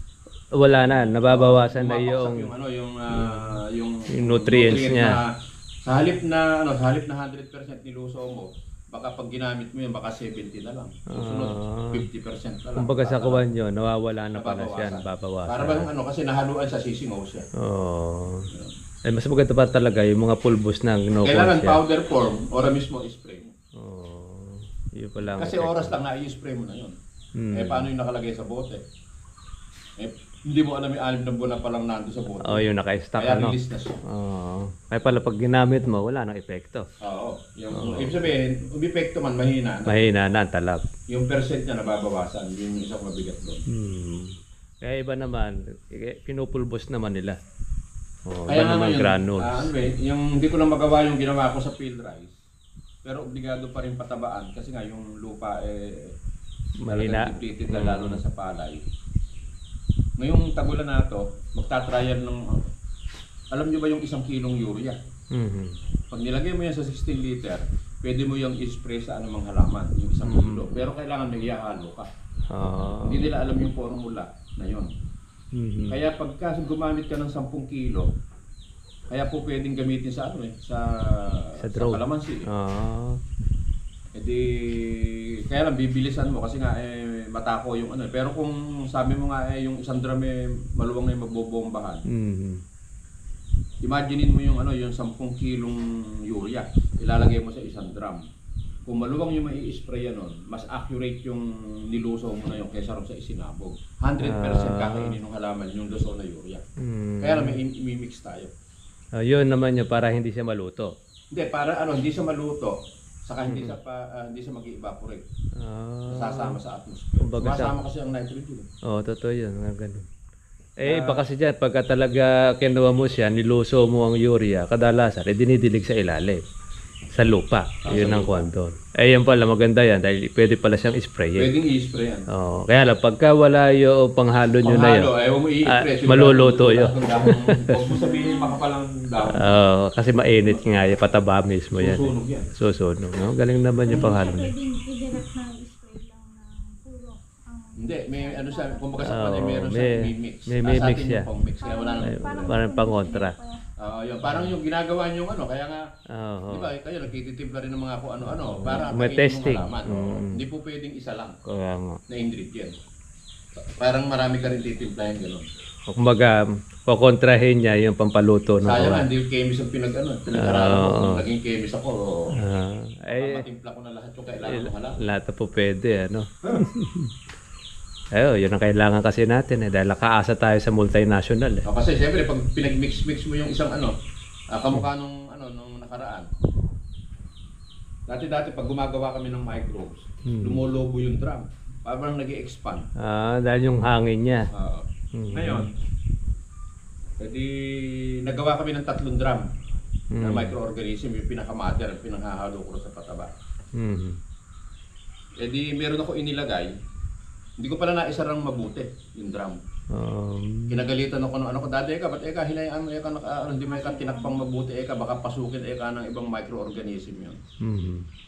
Wala na, nababawasan na Pumapaksak yung... yung ano yung ah, yung, Yung nutrients nutrient niya. na sa halip na ano sa halip na 100% niluso mo baka pag ginamit mo yun, baka 70 na lang. Susunod, Ah. 50% na lang. Kumbaga sa Tataas. kuwan yun, nawawala na pala siya, Nababawasan. Para bang ano, kasi nahaluan sa sisingaw siya. Oo. Eh, mas maganda pa talaga yung mga pulbos ng no Kailangan siya. powder form, ora mismo spray mo. Oo. Yun pala. ang Kasi effect. oras lang na i-spray mo na yun. Hmm. Eh, paano yung nakalagay sa bote? Eh, hindi mo alam yung alim na buwan na palang nando sa bote. Oh, yung naka-stack Kaya ano. release na siya. Oo. Kaya pala pag ginamit mo, wala nang epekto. Oo. Yung, Ibig sabihin, umipekto man, mahina. na. Mahina na ang talab. Yung percent niya nababawasan, yun yung isang mabigat doon. Hmm. Kaya iba naman, eh, pinupulbos naman nila. Oh, iba naman ngayon, granules. ah, ano eh, yung hindi ko lang magawa yung ginawa ko sa field rice. Pero obligado pa rin patabaan kasi nga yung lupa eh Mahina. talagang depleted na lalo na sa palay. Ngayong tagulan na to, magtatryan ng alam nyo ba yung isang kilong urea? Mhm. Pag nilagay mo yan sa 16 liter, pwede mo yung i-spray sa anumang halaman, yung isang kilo. Pero kailangan may ihahalo ka. Oo. Hindi nila alam yung formula na yun. Mhm. Kaya pagka gumamit ka ng 10 kilo, kaya po pwedeng gamitin sa ano eh, sa, Sa drone. kalamansi. Oo. E di, kaya lang bibilisan mo kasi nga eh, matako yung ano. eh. Pero kung sabi mo nga eh, yung isang drum eh, maluwang na yung magbobombahan, Mhm. imaginein mo yung ano, yung 10 kilong urea, ilalagay mo sa isang drum. Kung maluwang yung mai spray nun, mas accurate yung nilusaw mo na yung kesa sa isinabog. 100% Ah. kakainin ng halaman yung lusaw na urea. Mhm. Kaya lang may im- imimix tayo. Yun naman yun, para hindi siya maluto. Hindi, para ano, hindi siya maluto, saka hindi siya pa, ah, hindi siya mag-evaporate. Ah. Nasasama sa atmosphere. Kumbaga sa- Sumasama kasi ang nitrogen. Oo, totoo yun. Nga ganun. Eh, iba kasi dyan, pagka talaga kinuha mo siya, niluso mo ang urea, kadalasan, eh, dinidilig sa ilalim. Sa lupa. yun ang kuwan doon. Eh, yan pala, maganda yan, dahil pwede pala siyang spray. Eh. Pwedeng i-spray yan. Oo. Kaya lang, pagka wala yung panghalo nyo na yun, Panghalo, ayaw mo i-spray. Ah, maluluto yun. Huwag mo sabihin makapalang dahon. Oo, kasi mainit nga yan, pataba mismo yan. Eh. Susunog yan. Susunog. No? Galing naman yung panghalo niya. Pwedeng i-direct na spray lang ng puro ang Hindi, may ano siya, kumbaga sa Oo, kanila meron may- siyang mimix. may Ah, sa mimix atin siya. yung pang-mix, kaya wala nang Ay, parang pangontra. Oo, yun. Parang yung ginagawa niyong ano, kaya nga, Oo. di ba, kayo nagtitimpla rin ng mga kung ano-ano, para May yung testing. halaman. Oo. Mm. Hindi po pwedeng isa lang Kaya nga. na ingredient. Parang marami ka rin titimplahin gano'n. Kumbaga, kukontrahin niya yung pampaluto ng Sayang hindi yung chemist ang pinag ano, pinag-aralan ko. Kung naging chemist ako, Ah, eh, matimpla ko na lahat yung kailangan ko hala. lahat na po pwede, ano. Ayo, yun ang kailangan kasi natin eh. Dahil nakaasa tayo sa multinational eh. O, kasi siyempre, pag pinag-mix-mix mo yung isang ano, ah, kamukha nung, ano, nung nakaraan. Dati-dati, pag gumagawa kami ng microbes, Hmm. lumolobo yung drum. Parang nag expand Ah, dahil yung hangin niya. Oo. Hmm. Ngayon, edi nagawa kami ng tatlong drum na Hmm. microorganism, yung pinaka-mother, yung pinakahalo ko sa pataba. Mhm. Eh di meron ako inilagay. Hindi ko pala naisarang mabuti yung drum. Um, Kinagalitan ako ng ano ko, dati eka, ba't eka, hinayaan mo eka, naka, ano, hindi mo eka tinakpang mabuti eka, baka pasukin eka ng ibang microorganism yun. mhm.